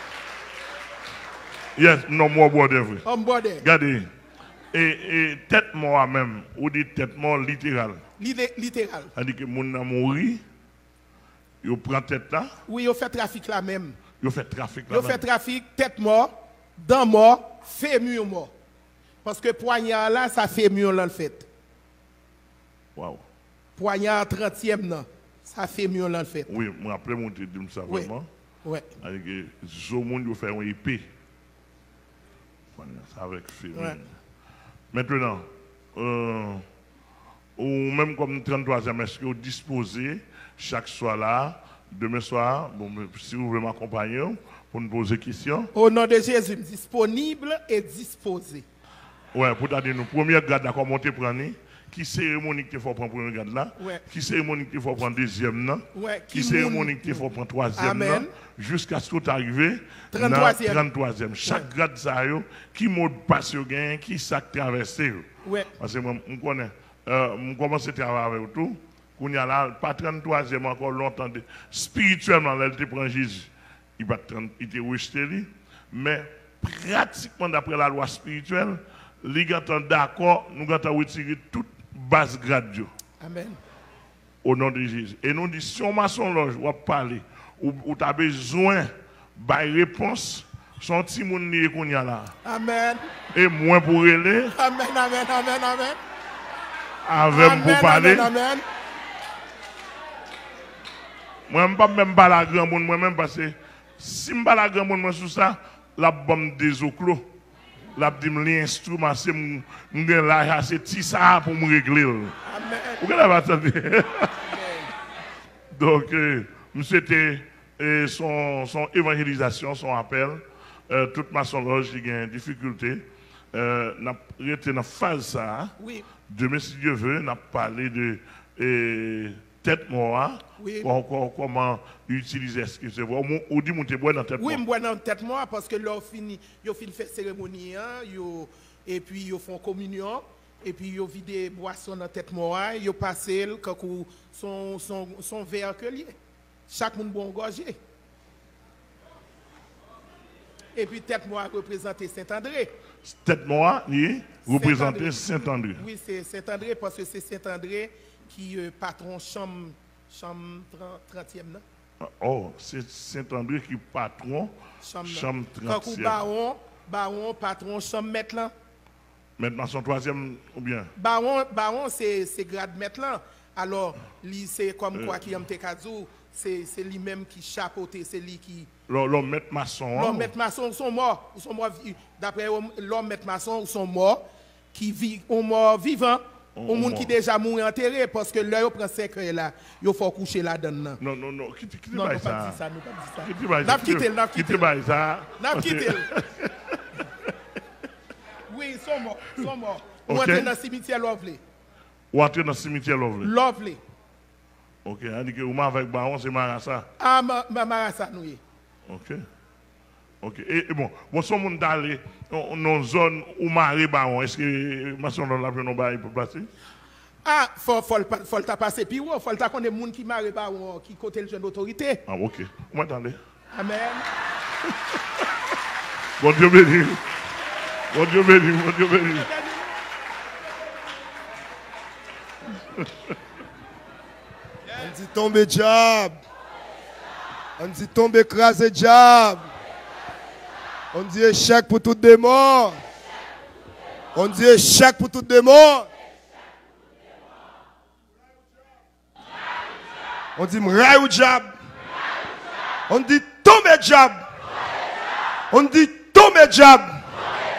Yes, non, moi, bon, de vrai. Homme bordé. Regardez. Et, et tête mort même, ou dit tête mort littérale. Lité- Littéral. C'est-à-dire que mon a mouru, il prend tête là, Oui, il fait trafic là même. il fait trafic là. Il fait trafic, tête mort, dent mort, fémur mort. Parce que poignard là, ça fémur là le fait. Wow. Poignard 30e là, ça fémur là le fait. Oui, je me rappelle mon dit ça Oui. vraiment. C'est-à-dire que ce monde, fait une épée. Avec. Ouais. Maintenant, euh, ou même comme 33e, est-ce que vous disposez chaque soir là, demain soir, bon, si vous voulez m'accompagner pour nous poser des questions, Au nom de Jésus, disponible et disposé. ouais, pour dire nous, première garde d'accord, monter prendre, qui cérémonie qu'il faut prendre première garde là, Ouais. qui cérémonie qu'il faut prendre deuxième là, Ouais, qui qui cérémonie faut prendre troisième là, jusqu'à ce que tu arrives 33e. 33e. Chaque grade ça yo, qui mot passe yo gagne, qui sac traversé yo. Parce que moi, je connais, euh, commence à travailler avec tout. Qu'on y a là, pas 33e encore longtemps. de- Spirituellement, là, te prend Jésus. Il va il te rejeté. Mais pratiquement d'après la loi spirituelle, les d'accord, nous allons retirer toute base grade. Amen. au nom de Jésus. Et nous disons, si on maçon loge, ou parler, ou, ou tu as besoin de réponse, son petit monde y a là. Amen. Et moins pour aller, Amen, amen, amen, amen. avec Amen, pour parler. amen, amen. Moi, je ne pas même pas la grand monde, moi-même, parce que si je ne pas la grand monde, moi, sur ça, la bombe des eaux clos. La l'instrument, c'est mon mon là, c'est petit ça pour me régler. Amen. Vous avez entendu? Donc, euh, c'était euh, son, son évangélisation, son appel. Euh, toute ma loge qui a une difficulté. Euh, dans la phase ça. Oui. Demain, si Dieu veut, n'a parlé de euh, tête mort. Oui. Comment- utiliser ce que c'est vrai. Ou- dit monter bois dans tête Oui, je bois dans tête moi parce que là, fini, yo faire cérémonie, hein, yo, et puis ils font communion, et puis ils vident boisson dans tête moi, ils passent le kakou, son, son, son verre que lié. Chaque monde bon gorgé. Et puis tête moi représente Saint-André. Tête mort, il représenter. Saint-André. Oui, c'est Saint-André parce que c'est Saint-André qui est patron chambre, chambre 30e. non? Oh, c'est Saint-André qui est patron, chambre Kakou 30e. baron, baron, patron, chambre maître là? Maintenant, son troisième, ou bien? Baron, baron c'est grade maître là. Alors, lui, c'est comme quoi qui aime Tekazou, c'est c'est lui-même qui chapeaute, c'est lui qui. l'homme maître maçon. hein? L'homme maître maçon sont morts, sont morts, vi- d'après l'homme maître maçon sont morts, qui vivent, sont morts vivants, au on monde qui déjà mouru enterré, parce que là, ils prennent secret là, il faut coucher là-dedans. Non, non, non, qui qui Non, pas ça ça, pas dit ça. N'a quitté, n'a Qui quitté. ça N'a quitté. Oui, ils sont morts, ils sont morts. Ou Ok. entrer dans le cimetière Lovely. Ou entrer dans le cimetière Lovely. Lovely. Ok, on dit que vous avec Baron, c'est Marassa. Ah, ma, ma, Marassa, nous. Ok. Ok. Et, et bon, bon, si on d'aller dans une zone où Marie Baron, est-ce que Masson dans la non bail pour passer? Ah, faut, faut, faut le ta passer puis ouais, faut le ta connaître moun qui marre pas ou qui côté le jeune d'autorité. Ah, ok. Vous m'entendez Amen. Bon Dieu béni. Bon Dieu béni, bon Dieu béni. On dit tomber diable. On dit tomber écraser diable. On dit échec pour tout démon. On dit échec pour tout démon. On dit m'raille ou diable. On dit tomber diable. On dit tomber diable.